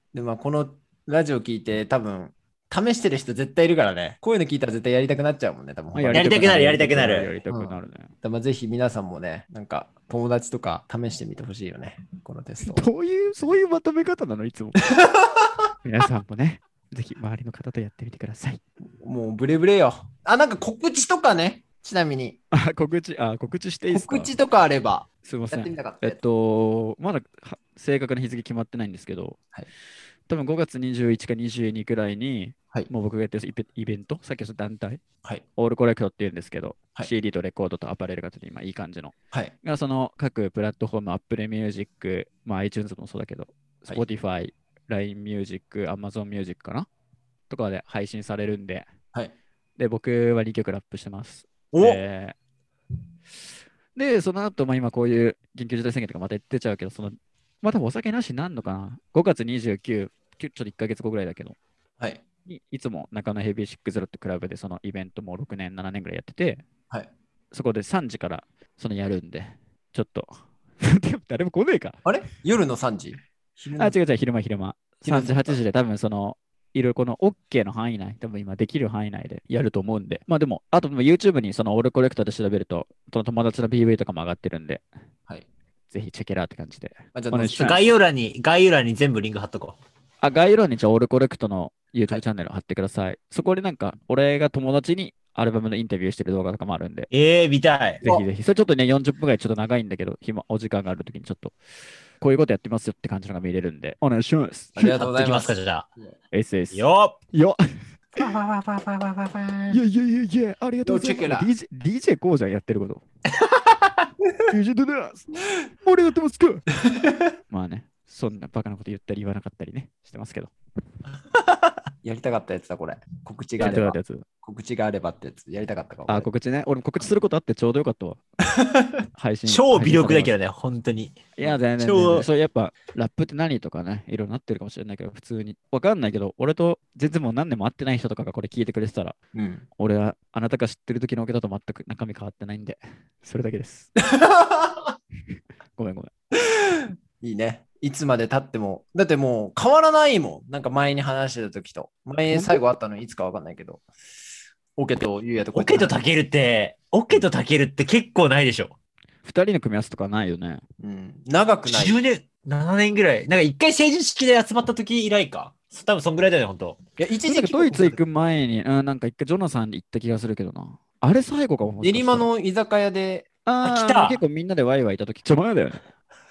で、まあ、このラジオ聞いて多分試してる人絶対いるからねこういうの聞いたら絶対やりたくなっちゃうもんね多分、やりたくなるやりたくなるやりたくなるね。だからまあぜひ皆さんもねなんか友達とか試してみてほしいよねこのテストをどういう、そういうまとめ方なのいつ も。皆さんもね、ぜひ周りの方とやってみてください。もうブレブレよあなんか告知とかねちなみにあ、告知、あ、告知していいですか告知とかあればすいませやってみん。たかったえやっつと、まだは正確な日付決まってないんですけど、はい多分5月21か22くらいに、はいもう僕がやってるイベイベント、さっきの団体、はいオールコレクトっていうんですけど、はい CD とレコードとアパレルがちょっと今いい感じのはいがその各プラットフォーム、Apple Music、まあ、iTunes もそうだけど、はい Spotify、LINE Music、Amazon Music かなとかで配信されるんで、はいで、僕は2曲ラップしてます。おで、でその後、まあ今こういう緊急事態宣言とかまた言ってちゃうけど、その、まあ多分お酒なしになんのかな ?5 月29、きゅちょっと1ヶ月後ぐらいだけど、はいいいつも中野ヘビーシックゼロってクラブでそのイベントも6年、7年ぐらいやってて、はいそこで3時からそのやるんで、ちょっと。 でも誰も来ねえか。あれ夜の3時昼のあ、違う違う、昼間昼間。昼間3時、8時で多分その、いろいろこの OK の範囲内、多分今できる範囲内でやると思うんで。まあでも、あと YouTube にそのオールコレクターで調べると、その友達の PV とかも上がってるんで、はいぜひチェケラーって感じで。あじゃおあ願載いせしちゃまうす概要欄に、概要欄に全部リンク貼っとこう。あ、概要欄にじゃあオールコレクトのは YouTube いチャンネル貼ってください。そこでなんか、俺が友達にアルバムのインタビューしてる動画とかもあるんで、ええ見たい。ぜひぜひ。それちょっとね、40分ぐらいちょっと長いんだけど、暇、お時間があるときにちょっと、こういうことやってますよって感じのが見れるんで、お願いします。ありがとうござ貼っといきまますすか、じゃあ。エスエス。よっよパパパパパパパパーンいやいやいやいや、ありがとうござよいチェケラます。DJ、DJ こうじゃんやってること。DJ どうです俺やってますかまあね、そんなバカなこと言ったり言わなかったりね、してますけど。やりたかったやつだ、これ。告知がやあってれなかばった。やつ。告知があればってやつ。やりたかったかも。あ、告知ね。俺も告知することあってちょうどよかったわ。配信。超微力だけど。どね、本当に。いや、全然超全然。そうやっぱ、ラップって何とかね、いろいろなってるかもしれないけど、普通に。わかんないけど、俺と全然もう何年も会ってない人とかがこれ聞いてくれてたら、うん。俺はあなたが知ってる時のオケだと全く中身変わってないんで、それだけです。ごめんごめん。いいね。いつまで経っても。だってもう変わらないもん。なんか前に話してた時と。前最後あったのいつかわかんないけど。オケとユウヤとこうオやってケとタケルって、オケとタケルって結構ないでしょ。二人の組み合わせとかないよね。うん。長くない。 10年、7年ぐらい。なんか一回成人式で集まった時以来か。そ多分そんぐらいだよね、本当。いや、一なん時か期ドイツ行く前に、うん、なんか一回ジョナサンに行った気がするけどな。あれ最後かも。もしか練したら馬、の居酒屋で、あー来た結構みんなでワイワイいた時、ちょ、前だよね。